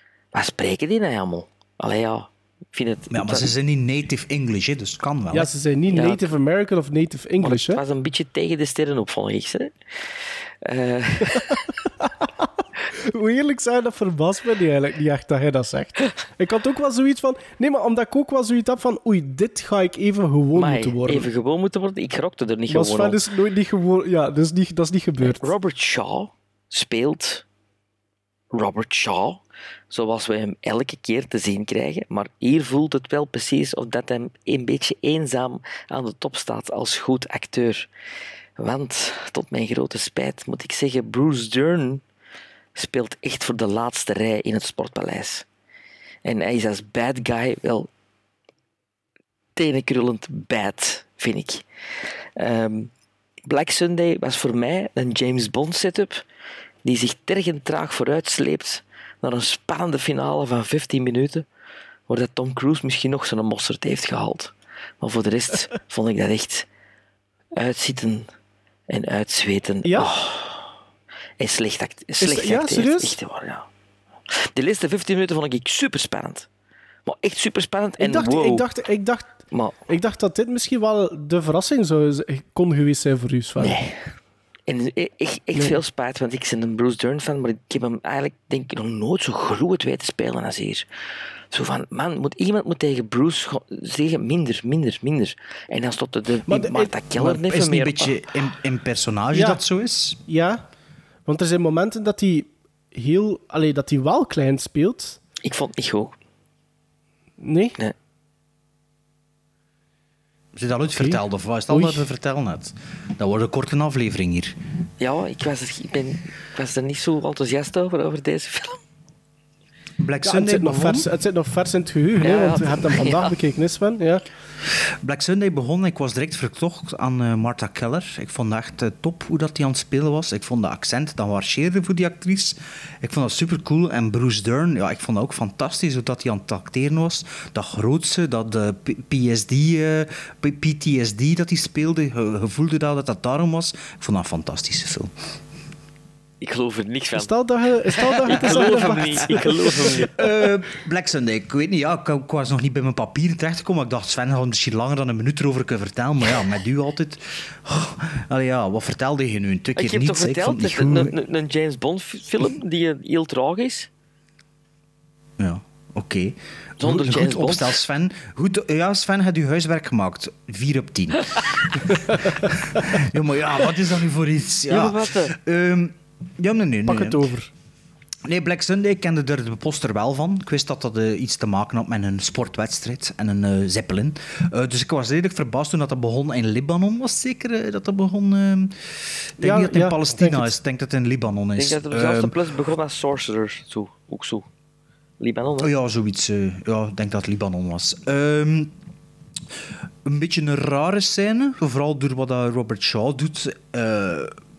Wat spreken die nou allemaal? Allee ja, ik vind het... Ja, maar ze zijn niet native English, hè, dus het kan wel. Ja, ze zijn niet Ja. Native American of Native English. Het Hè? was een beetje tegen de sterren op, vond ik. Hè? Eh, Hoe eerlijk zijn, dat verbaast me niet, eigenlijk niet echt dat hij dat zegt. Ik had ook wel zoiets van... Nee, maar omdat ik ook wel zoiets heb van... Oei, dit ga ik even gewoon maar moeten worden. even gewoon moeten worden. Ik rokte er niet maar gewoon op. is nooit niet gewoon... Ja, dat is niet, dat is niet gebeurd. Robert Shaw speelt Robert Shaw zoals we hem elke keer te zien krijgen. Maar hier voelt het wel precies of dat hij een beetje eenzaam aan de top staat als goed acteur. Want, tot mijn grote spijt, moet ik zeggen, Bruce Dern speelt echt voor de laatste rij in het Sportpaleis. En hij is als bad guy wel tenenkrullend bad, vind ik. Ehm, Black Sunday was voor mij een James Bond setup die zich tergend traag vooruitsleept naar een spannende finale van 15 minuten, waar dat Tom Cruise misschien nog zijn mosterd heeft gehaald. Maar voor de rest vond ik dat echt uitzitten en uitzweten. Ja? Oh. En slecht, act slecht dat- ja, serieus? Echt waar, ja. De laatste 15 minuten vond ik super spannend. Maar echt super spannend. En Ik dacht, wow. ik, dacht, ik, dacht, Maar ik dacht dat dit misschien wel de verrassing zou, kon geweest zijn voor u, Sven. Nee. En e- echt, echt veel spijt, want ik ben een Bruce Dern fan, maar ik heb hem eigenlijk denk ik nog nooit zo groot weten spelen als hier. Zo van, man, moet, iemand moet tegen Bruce zeggen minder, minder, minder. En dan stopte de, Maar de- Martha Keller Maar even is het niet meer... een beetje in, in personage Ja. dat zo is? Ja, want er zijn momenten dat hij heel... Allee, dat hij wel klein speelt. Ik vond het niet goed. Nee? Nee. Is dit al Oké. uitverteld of wat is het al dat we vertellen net? Dat wordt een korte aflevering hier. Ja, ik was, er, ik, ben, ik was er niet zo enthousiast over, over deze film. Black Ja, het, Sunday zit nog vers, het zit nog vers in het geheugen, Ja, hè, want je hebt hem vandaag Ja. bekeken, is Sven? Ja. Black Sunday begon. Ik was direct verkocht aan eh, Martha Keller. Ik vond het echt eh, top hoe dat die aan het spelen was. Ik vond de accent dat marcheerde voor die actrice. Ik vond dat super cool. En Bruce Dern, ja, ik vond dat ook fantastisch hoe dat hij aan het acteren was. Dat grootste, dat PSD, eh, P- PTSD dat hij speelde. Je, je voelde dat, dat dat daarom was. Ik vond dat een fantastische film. Ik geloof er niks van. Stel dat je, stel dat je Ik geloof hem niet. Ik geloof hem niet. Eh, Black Sunday, ik weet niet, ja, ik, ik was nog niet bij mijn papieren terechtgekomen. Ik dacht, Sven had misschien langer dan een minuut erover kunnen vertellen. Maar ja, met u altijd... Oh, allee, ja, wat vertelde je nu? Een twee Ik keer heb toch niets. Ik verteld, dat niet een, James Bond fi- film die eh, heel traag is. Ja, oké. Zonder Goed, James goed Bond. opstel, Sven. Goed, ja, Sven had uw huiswerk gemaakt. 4 op 10. ja, maar ja, wat is dat nu voor iets? Ja, Ja, wat, eh? Ehm, ja nee, nee. Pak nee. het over. Nee, Black Sunday, ik kende er de poster wel van. Ik wist dat dat eh, iets te maken had met een sportwedstrijd en een eh, zeppelin. Eh, dus ik was redelijk verbaasd toen dat, dat begon in Libanon. Was het zeker dat dat begon... ik denk Ja, niet dat het in ja, Palestina denk het. is. Ik denk dat het in Libanon Ik is. denk dat zelfste Ehm, plus begon als Sorcerer. Zo, ook zo. Libanon, hè? Oh ja, zoiets. eh, ja, ik denk dat het Libanon was. Ehm, een beetje een rare scène, vooral door wat dat Robert Shaw doet.